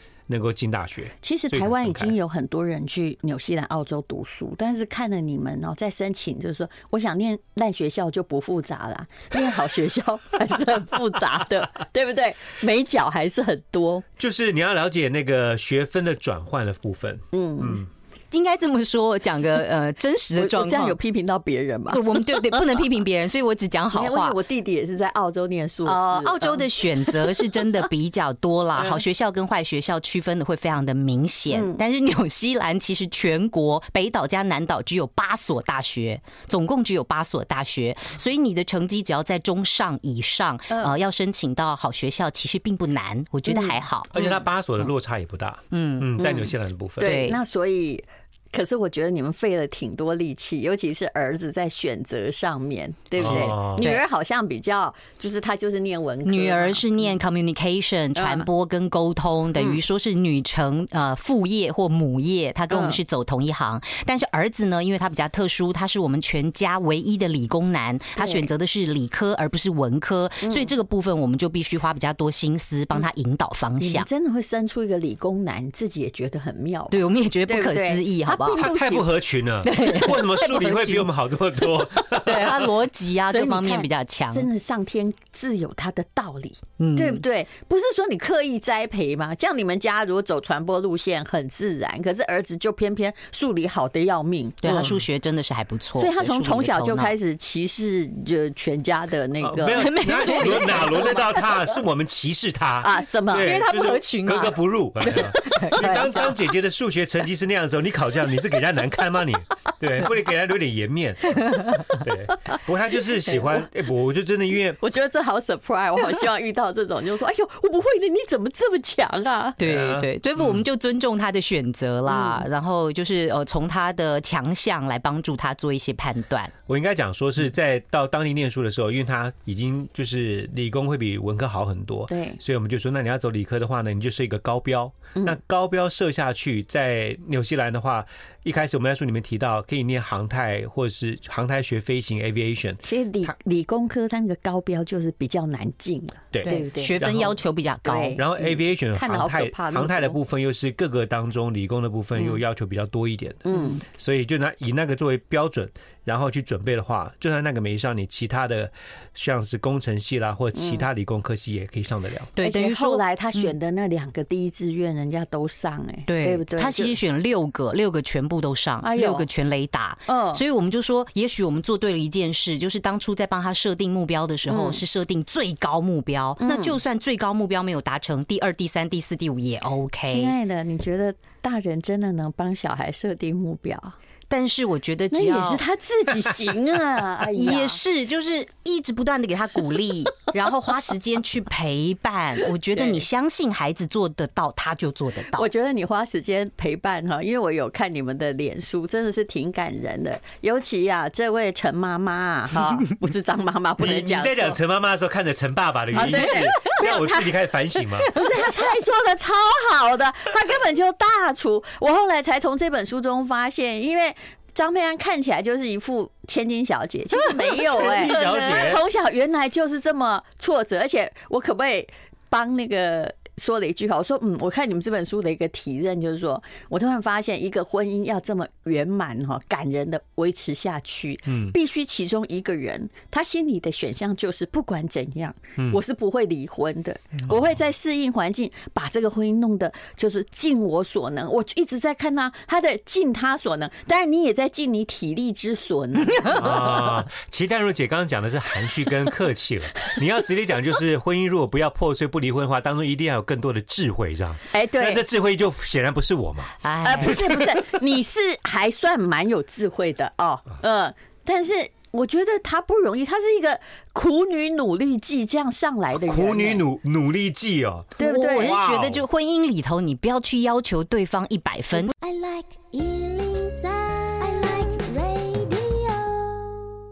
能够进大学。其实所以台才湾已分开经有很多人去纽西兰、澳洲读书，但是看了你们哦、在申请，就是说，我想念烂学校就不复杂啦， 念好学校还是很复杂的， 对不对？美角还是很多，就是你要了解那个学分的转换的部分，嗯，应该这么说，讲个 呃真我实的我状这样有况。批评到别人吗对？我们对对，不能批评别人，所以我只讲好因为话。我弟弟也是在澳洲念硕士，呃，澳洲嗯的选择是真的比较多啦，好学校跟坏学校区分的会非常的明显。嗯但是纽西兰其实全国北岛加南岛只有八所大学，总共只有八所大学，所以你的成绩只要在中上以上，嗯呃，要申请到好学校其实并不难，我觉得还好。而且他八所的落差也不大，嗯嗯，在纽西兰的部分，对，对那所以，可是我觉得你们费了挺多力气，尤其是儿子在选择上面，对不对？哦女儿好像比较，就是她就是念文科嘛，女儿是念嗯 communication 传播跟沟通，等于说是女成呃副业或母业，她跟我们是走同一嗯行。但是儿子呢，因为他比较特殊，他是我们全家唯一的理工男，他选择的是理科而不是文科，嗯所以这个部分我们就必须花比较多心思帮他引导方你向们。真的会生出一个理工男，自己也觉得很妙。对，我们也觉得对不不可对思议，好不 好？他他太不合群了， 为什么数理会比我们好这么 多？对他逻辑啊所以各你方面看比较强，真的上天自有他的道理，嗯对不对？不是说你刻意栽培嘛，像你们家如果走传播路线很自然，可是儿子就偏偏数理好的要命，对他嗯数学真的是还不错，所以他从数理的从小头就脑开始歧视就全家的那个，哦 没有，哪轮哪轮得到他？是我们歧视他啊，怎么？对，因为他不合群嘛就是格格不 入。哎呀因为当当姐姐的数学成绩是那样的时候，你考这样，你是给人家难看吗？你对，不能给人家留点颜面。对，不过他就是喜 欢，哎，我我就真的因为。我觉得这好 surprise，我好希望遇到这种，就是说，哎 呦，我不会的，你怎么这么强啊？嗯对啊对对，对不？我们就尊重他的选择啦，然后就是呃，从他的强项来帮助他做一些判断。我应该讲说嗯是在到当地念书的时候，因为他已经就是理工会比文科好很多，对嗯所以我们就说，那你要走理科的话呢，你就是一个高标。那高标设下去，在纽西兰的话，一开始我们在书里面提到，可以念航太或者是航太学飞行 （aviation），其实理他理工科它那个高标就是比较难进的，对对不对？学然分后要求比较高。对然后 aviation 嗯看得好航太可怕那么航太的多部分又是各个当中理工的部分又要求比较多一点的，嗯，所以就拿以那个作为标准，然后去准备的话，就算那个没上，你其他的像是工程系啦或其嗯他理工科系也可以上得了。对，而且等于后说。来他选的那两个第一志愿，人家都上哎、嗯对对不对？他其实实选六个，六个全部都上，哎呦六个全雷达。嗯所以我们就说，也许我们做对了一件事，就是当初在帮他设定目标的时候，嗯是设定最高目标。那就算最高目标没有达成，第二、第三、第啊四、第五也 OK。亲爱的，你觉得大人真的能帮小孩设定目标？但是我觉得那只要也是他自己行 啊，哎呀，也是，就是一直不断的给他鼓 励，然后花时间去陪伴。我觉得对你相信孩子做得到，他就做得到我。觉得你花时间陪伴哈，因为我有看你们的脸书，真的是挺感人的。尤其呀、这位陈妈妈啊 哈，不是张妈妈，不你能你讲错。在讲陈妈妈的时候，看着陈爸爸的原因啊对是让我自己开始 反省吗？不是他菜做的超好的，他根本就大厨。我后来才从这本书中发现，因为。张佩安看起来就是一副千金小姐，其实没 有哎、千金小姐她从小原来就是这么挫折，而且我可不可以帮那个说了一句话？我说嗯，我看你们这本书的一个体认就是说，我突然发现一个婚姻要这么圆满哈、感人的维持下去， 嗯必须其中一个人他心里的选项就是不管怎样，嗯我是不会离婚的，我会在适应环境，把这个婚姻弄得就是尽我所能。我一直在看他他的尽他所能，当然你也在尽你体力之所 能。啊，其实淡如姐刚刚讲的是含蓄跟客气了，你要直接讲就是婚姻如果不要破碎不离婚的话，当中一定要有更多的智慧这样。哎，那这对，智慧就显然不是我嘛。呃， 哎，不是不是，你是还算蛮有智慧的 哦，嗯，但是。我觉得她不容易，她是一个苦女努力记这样上来的人，苦女，努努力记哦，对不我我对是？觉得，就婚姻里头，你不要去要求对方一百分， I like Ealing Sound. I like radio.